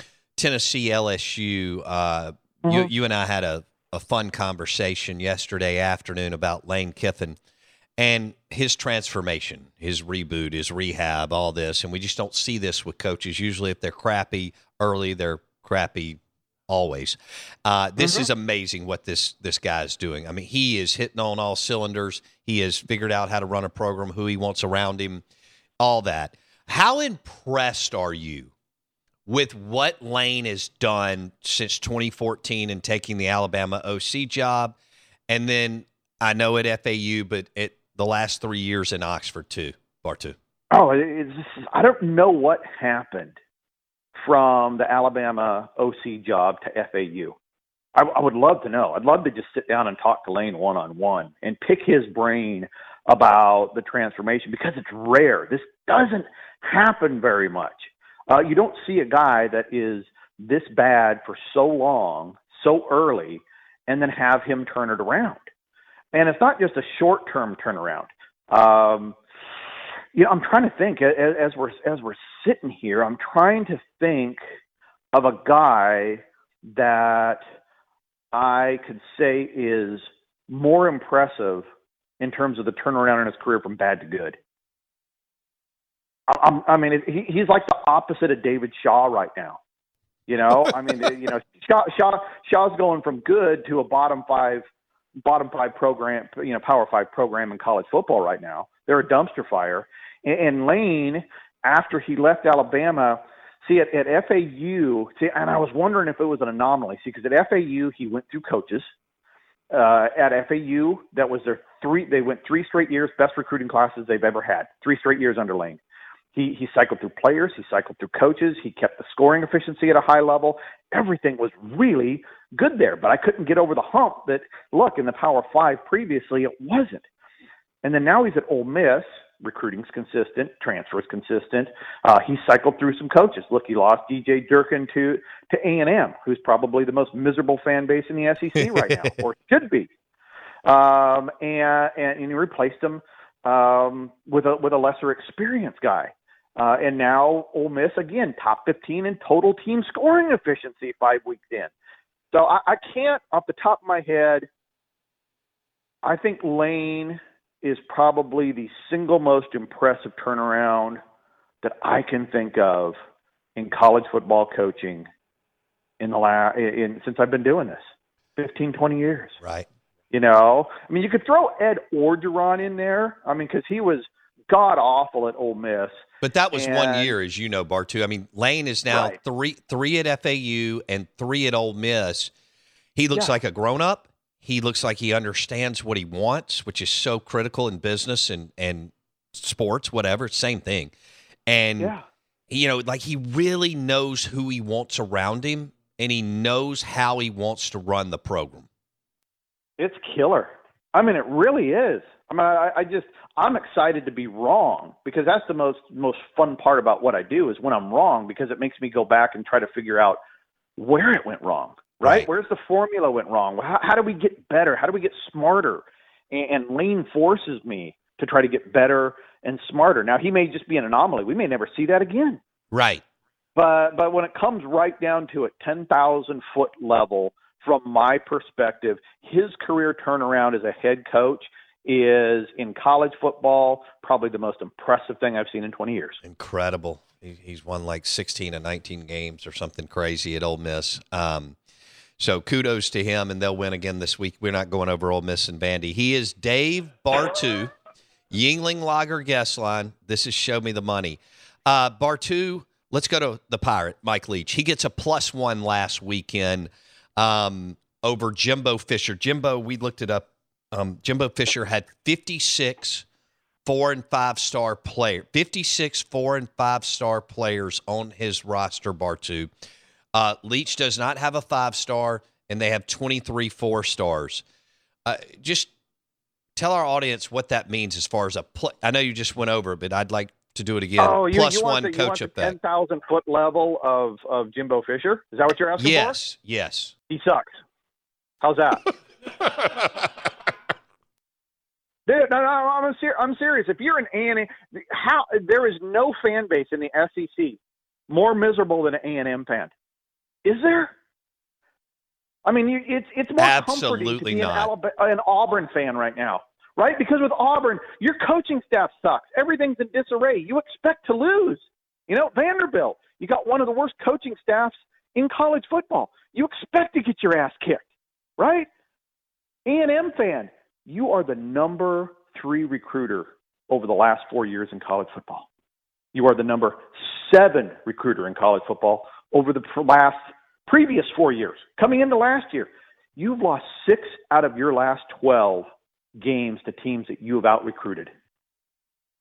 Tennessee LSU, uh, mm-hmm. you, you and I had a, a fun conversation yesterday afternoon about Lane Kiffin and his transformation, his reboot, his rehab, all this. And we just don't see this with coaches. Usually, if they're crappy early, they're crappy always. Uh, this mm-hmm. is amazing what this this guy is doing. I mean, he is hitting on all cylinders. He has figured out how to run a program, who he wants around him, all that. How impressed are you with what Lane has done since 2014 and taking the Alabama OC job, and then I know at FAU, but at the last three years in Oxford too, Bartoo. Oh, it's, I don't know what happened from the Alabama OC job to FAU? I, I would love to know. I'd love to just sit down and talk to Lane one on one and pick his brain about the transformation because it's rare. This doesn't happen very much. Uh, you don't see a guy that is this bad for so long, so early, and then have him turn it around. And it's not just a short term turnaround. Um, you know, I'm trying to think as, as we're as we're sitting here. I'm trying to think of a guy that I could say is more impressive in terms of the turnaround in his career from bad to good. I, I mean, he, he's like the opposite of David Shaw right now. You know, I mean, you know, Shaw, Shaw Shaw's going from good to a bottom five bottom five program, you know, Power Five program in college football right now. They're a dumpster fire. And, and Lane, after he left Alabama, see at, at FAU, see, and I was wondering if it was an anomaly. See, because at FAU he went through coaches. Uh, at FAU, that was their three. They went three straight years, best recruiting classes they've ever had. Three straight years under Lane. He he cycled through players, he cycled through coaches, he kept the scoring efficiency at a high level. Everything was really good there, but I couldn't get over the hump that look in the Power Five previously it wasn't. And then now he's at Ole Miss, recruiting's consistent, transfer's consistent. Uh, he cycled through some coaches. Look, he lost DJ Durkin to to A and M, who's probably the most miserable fan base in the SEC right now, or should be. Um, and, and and he replaced him um, with a with a lesser experienced guy. Uh, and now Ole Miss again, top 15 in total team scoring efficiency five weeks in. So I, I can't, off the top of my head, I think Lane is probably the single most impressive turnaround that I can think of in college football coaching in the last in since I've been doing this 15 20 years. Right. You know? I mean you could throw Ed Orgeron in there. I mean cuz he was god awful at Ole Miss. But that was and, one year as you know bar Bartu. I mean Lane is now right. 3 3 at FAU and 3 at Ole Miss. He looks Yeah. like a grown up he looks like he understands what he wants, which is so critical in business and and sports, whatever. Same thing. And Yeah. you know, like he really knows who he wants around him, and he knows how he wants to run the program. It's killer. I mean, it really is. I mean, I, I just I'm excited to be wrong because that's the most most fun part about what I do is when I'm wrong because it makes me go back and try to figure out where it went wrong. Right? Right. Where's the formula went wrong? How, how do we get better? How do we get smarter? And, and Lane forces me to try to get better and smarter. Now he may just be an anomaly. We may never see that again. Right. But but when it comes right down to it, ten thousand foot level, from my perspective, his career turnaround as a head coach is in college football probably the most impressive thing I've seen in twenty years. Incredible. He's won like 16 and 19 games or something crazy at Ole Miss. Um, so kudos to him, and they'll win again this week. We're not going over Ole Miss and Vandy. He is Dave Bartu, Yuengling Lager guest line. This is Show Me the Money. Uh, Bartu, let's go to the Pirate, Mike Leach. He gets a plus one last weekend um, over Jimbo Fisher. Jimbo, we looked it up. Um, Jimbo Fisher had 56 four and five star player, 56 four and five star players on his roster, Bartu. Uh, Leach does not have a five star, and they have 23 four stars. Uh, just tell our audience what that means as far as a play. I know you just went over but I'd like to do it again. oh, you, Plus you one the, you coach want the ten thousand foot level of of Jimbo Fisher? Is that what you're asking for? Yes, yes. He sucks. How's that? Dude, no, no, I'm, ser- I'm serious. If you're an A&M, how there is no fan base in the SEC more miserable than an A&M fan. Is there? I mean, you, it's it's more comforting to Absolutely be an. Alabama, an Auburn fan right now, right? Because with Auburn, your coaching staff sucks. Everything's in disarray. You expect to lose. You know, Vanderbilt, you got one of the worst coaching staffs in college football. You expect to get your ass kicked, right? A&M fan, you are the number three recruiter over the last four years in college football. You are the number seven recruiter in college football over the last previous four years. Coming into last year, you've lost six out of your last 12 games to teams that you have out recruited.